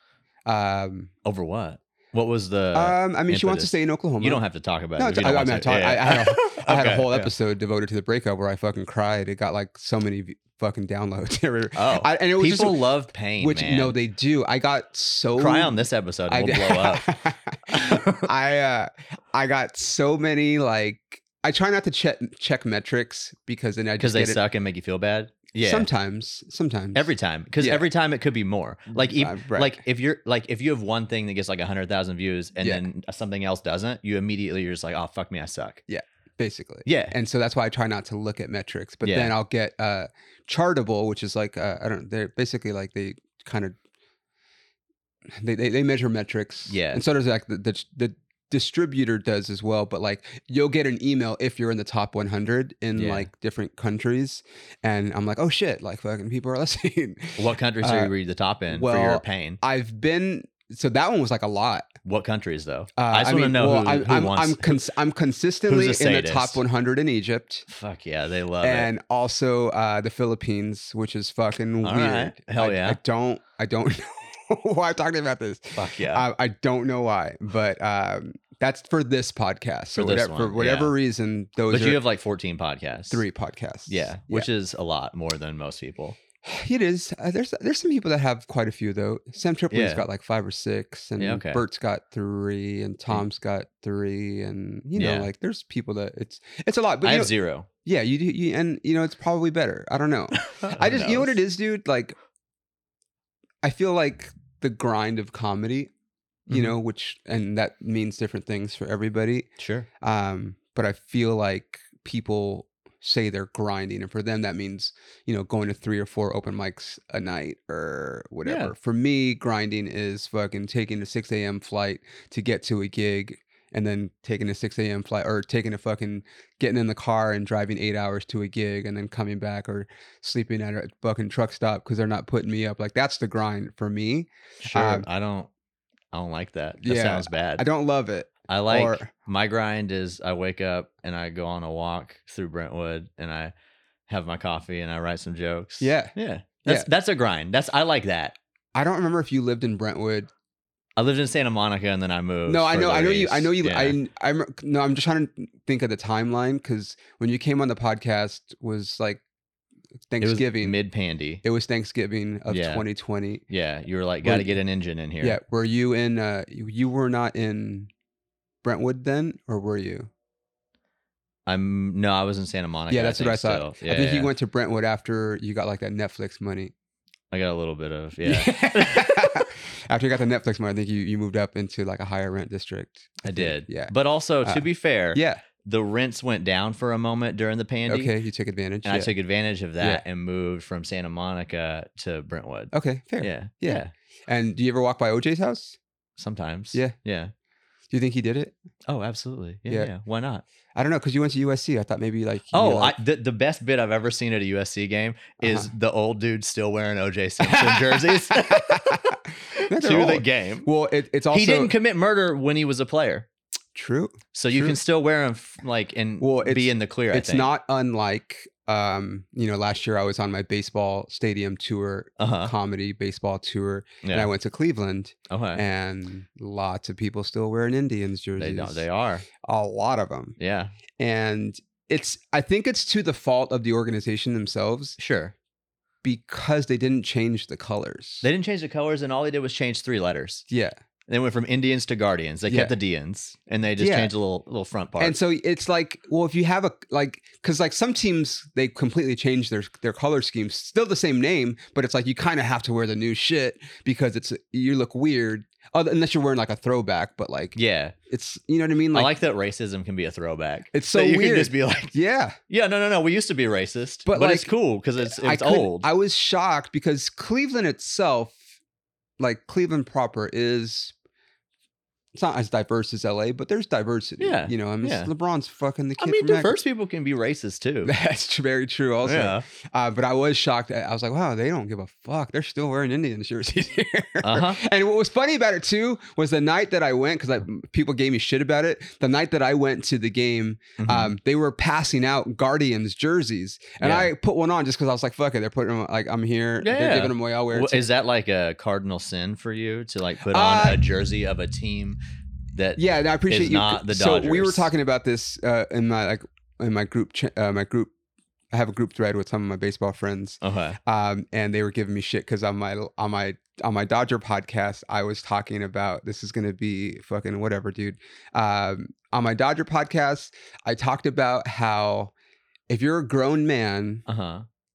yeah. Um, Over what? What was the? um I mean, she wants to Uh, impetus. stay in Oklahoma. you don't have to talk about No, it. if I- you don't I want mean, to. I talk- I- I had a- I had a Okay, whole yeah. episode devoted to the breakup where I fucking cried. It got like so many v- fucking downloads. Oh, I, and it was people just love pain. which man. no, they do. I got so cry on this episode. And we'll blow up. blow up. I uh, I got so many like I try not to check check metrics because then I just because they get it. suck and make you feel bad. Yeah, Sometimes, sometimes every time. Because Yeah. every time it could be more. Like if, Uh, right. like if you're like if you have one thing that gets like hundred thousand views and Yeah. then something else doesn't, you immediately you're just like, oh fuck me, I suck. basically. Yeah, And so that's why I try not to look at metrics. But Yeah. then I'll get uh chartable, which is like uh, I don't. They're basically like they kind of they, they they measure metrics. Yeah. And so does like the the. the distributor does as well but like you'll get an email if you're in the top 100 in Yeah. like different countries and i'm like oh shit like fucking people are listening what countries Uh, are you the top in for well, your pain? i've been so that one was like a lot What countries though? uh, I just want to know who, I'm, who I'm, wants. I'm, cons- I'm consistently in the sadist? top 100 in egypt fuck yeah, they love it. and also uh, the Philippines, which is fucking All weird. right. Hell I- I yeah. don't, I don't know why I'm talking about this. Uh, Fuck yeah. I, I don't know why, but um, that's for this podcast. So For this whatever, for one, whatever reason, those but are you have like 14 podcasts. three podcasts. Yeah, which is a lot more than most people. it is. Uh, there's there's some people that have quite a few though. Sam Tripoli's Yeah. got like five or six, and Yeah, okay. Bert's got three, and Tom's got three, and you know, Yeah. like there's people that it's it's a lot. But I you have know, zero. yeah, you do, you, and you know, it's probably better. I don't know. I just, you know what it is, dude? Like, I feel like the grind of comedy, you Mhm. know, which, and that means different things for everybody. Sure. Um, but I feel like people say they're grinding. And for them, that means, you know, going to three or four open mics a night or whatever. For me, grinding is fucking taking a 6 a.m. flight to get to a gig. And then taking a 6 a.m. flight or taking a fucking getting in the car and driving eight hours to a gig and then coming back or sleeping at a fucking truck stop because they're not putting me up. Like that's the grind for me. Sure. Um, I don't. I don't like that. That yeah, sounds bad. I don't love it. I like Or- my grind is I wake up and I go on a walk through Brentwood and I have my coffee and I write some jokes. Yeah. Yeah. That's Yeah. that's a grind. That's I like that. I don't remember if you lived in Brentwood. I lived in Santa Monica and then I moved. No, I know, further I know you, east. I know you. Yeah. I, I, rem- no, I'm just trying to think of the timeline because when you came on the podcast was like it was Thanksgiving. It was, mid pandy. Thanksgiving of Yeah. 2020. Yeah. You were like, Well, got to get an engine in here. Yeah, were you in? Uh, you, you were not in Brentwood then, or were you? I'm no, I was in Santa Monica. Yeah, that's what I think, thought. still. Yeah, I think yeah. you went to Brentwood after you got like that Netflix money. I got a little bit of yeah. after you got the Netflix money, I think you you moved up into like a higher rent district. I think. did. Yeah. But also, Uh, to be fair, Yeah. the rents went down for a moment during the pandy. Okay, you took advantage. And I yeah. took advantage of that and moved from Santa Monica to Brentwood. Okay, fair. Yeah, Yeah. yeah. And do you ever walk by OJ's house? Sometimes. Yeah. Yeah. Do you think he did it? Oh, absolutely. Yeah. Yeah. yeah. Why not? I don't know because you went to USC. I thought maybe like. you, Oh, like- I, the, the best bit I've ever seen at a USC game is Uh-huh. the old dude still wearing OJ Simpson jerseys No, they're to the old. game. Well, it, it's also he didn't commit murder when he was a player. true. So you True. can still wear him f- like and Well, it's- be in the clear. I it's think. not unlike um you know last year i was on my baseball stadium tour Uh huh. comedy baseball tour and i Yeah. went to cleveland Okay. and lots of people still wearing indians jerseys They don't. They are. a lot of them Yeah. and it's i think it's to the fault of the organization themselves Sure. because they didn't change the colors They didn't change the colors, and all they did was change three letters. yeah They went from Indians to Guardians. They kept Yeah. the Dns and they just Yeah. changed a little little front part. and so it's like well if you have a like because like some teams they completely change their their color scheme still the same name but it's like you kind of have to wear the new shit because it's you look weird other, unless you're wearing like a throwback but like yeah, it's you know what i mean I like that racism can be a throwback. It's so that you weird. can just be like, yeah yeah, no, no, no, we used to be racist, But, but, it's like, cool because it's I it's couldn't- old. i was shocked because cleveland itself like cleveland proper is it's not as diverse as la but there's diversity Yeah, you know i mean yeah. lebron's fucking the I kid mean, from Akron. diverse people can be racist too. that's very true also yeah, Uh, but I was shocked. I I was like, wow, they don't give a fuck. They're still wearing Indian jerseys here. Uh-huh. And what was funny about it too was the night that I went, because like people gave me shit about it. The night that I went to the game, Mhm. um, they were passing out Guardians jerseys, and Yeah. I put one on just because I was like, fuck it, they're putting them like I'm here. They're Yeah. giving them away. I'll wear. Wha- it. too. is that like a cardinal sin for you to like put on Uh, a jersey of a team that? yeah, and I appreciate is you. not the so we were Dodgers. talking about this uh, in my like in my group cha- uh, my group. I have a group thread with some of my baseball friends. Okay. um, and they were giving me shit because on my on my on my Dodger podcast, I was talking about this is gonna be fucking whatever, dude. Um, on my Dodger podcast, I talked about how if you're a grown man, Uh huh.